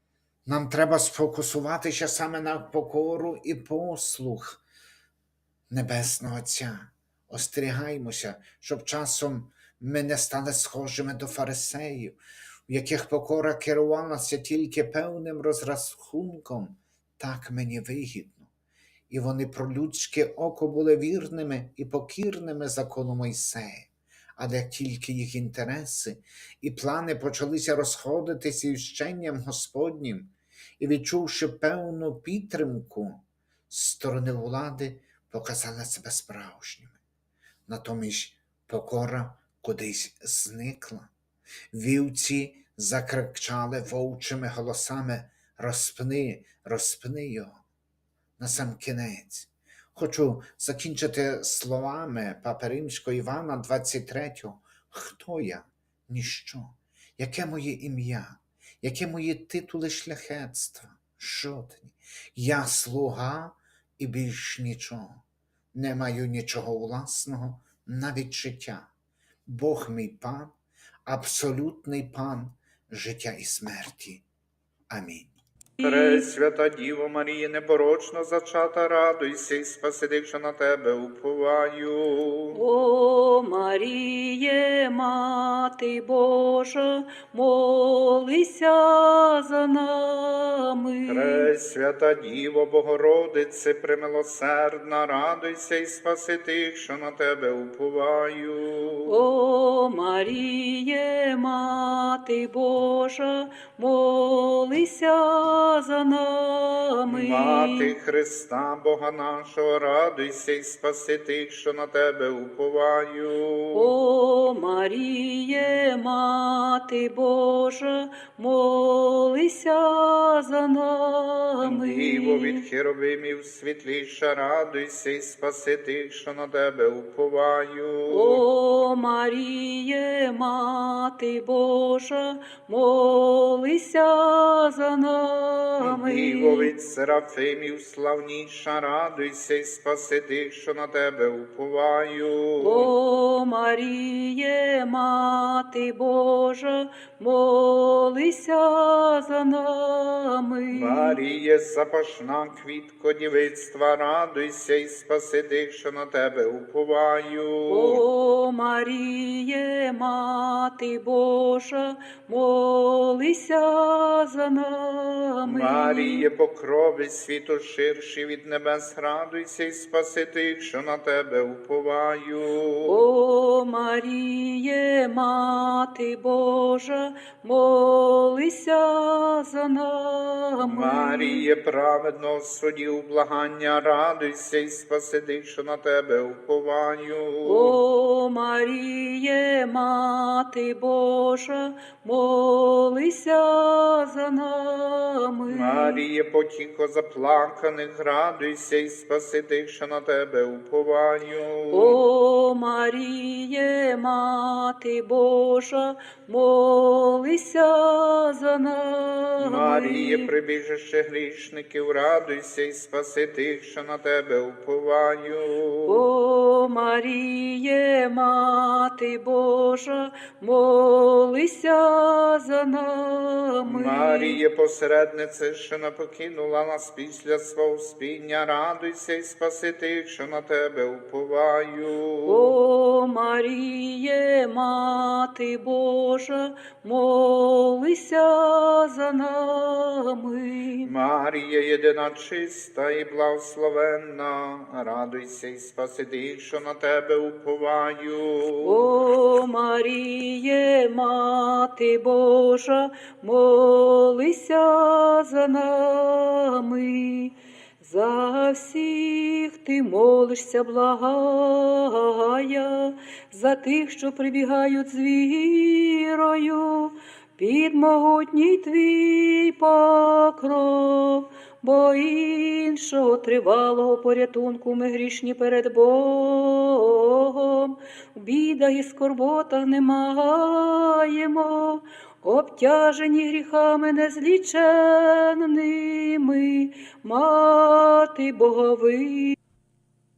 нам треба сфокусуватися саме на покору і послух Небесного Отця. Остерігаймося, щоб часом ми не стали схожими до фарисеїв, в яких покора керувалася тільки певним розрахунком, так мені вигідно. І вони про людське око були вірними і покірними закону Мойсея. Але як тільки їх інтереси і плани почалися розходитися із вченням Господнім, і відчувши певну підтримку з сторони влади, показали себе справжніми. Натомість покора кудись зникла. Вівці закричали вовчими голосами розпни, розпни його. На сам кінець. Хочу закінчити словами Папи Римського Івана 23. Хто я? Ніщо. Яке моє ім'я? Яке мої титули шляхетства? Жодні. Я слуга і більш нічого. Не маю нічого власного, навіть життя. Бог мій пан, абсолютний пан життя і смерті. Амінь. Пресвята Діво Марія, непорочно зачата, радуйся і спаси, що на тебе уповаю. О Маріє, Мати Божа, молися за нами. Пресвята Діво Богородице, примилосердна, радуйся і спаси тих, що на тебе уповаю. О Маріє, Мати Божа, молися за нами. Мати Христа, Бога нашого, радуйся і спаси тих, що на тебе уповаю. О Маріє, Мати Божа, молися за нами. Діво від херовимів світліша, радуйся і спаси тих, що на тебе уповаю. О Маріє, Мати Божа, молися за нами. Діво від Серафимів славніша, радуйся і спаси тих, що на тебе уповаю. О Маріє, Мати Божа, молися за нами. Маріє, запашна квітко дівицтва, радуйся і спаси тих, що на тебе уповаю. О Маріє, Мати Божа, молися за нами. Маріє, покрови світу ширші від небес, радуйся і спаси тих, що на тебе уповаю. О Маріє, Мати Божа, молися за нами. Маріє, праведно судів благання, радуйся і спаси тих, на тебе уповаю. О Маріє, Мати Божа, молися за нами. Маріє, потіко заплаканих, радуйся і спаси тих, на тебе уповаю. О Маріє, Мати Божа, молися за нами. Маріє, прибіжище грішників, радуйся і спаси тих, що на тебе уповаю. О Маріє, Мати Божа, молися за нами. Маріє, посереднице, що не покинула нас після свого спіння, радуйся і спаси тих, що на тебе уповаю. О Маріє, Мати Божа, молися за нами. Марія, єдина чиста і благословенна, радуйся і спаси тих, що на тебе уповаю. О Маріє, Мати Божа, молися за нами. За всіх ти молишся, благая, за тих, що прибігають з вірою, під могутній твій покров, бо іншого тривалого порятунку ми грішні перед Богом, в бідах і скорботах не маємо, обтяжені гріхами незліченними, мати Богови.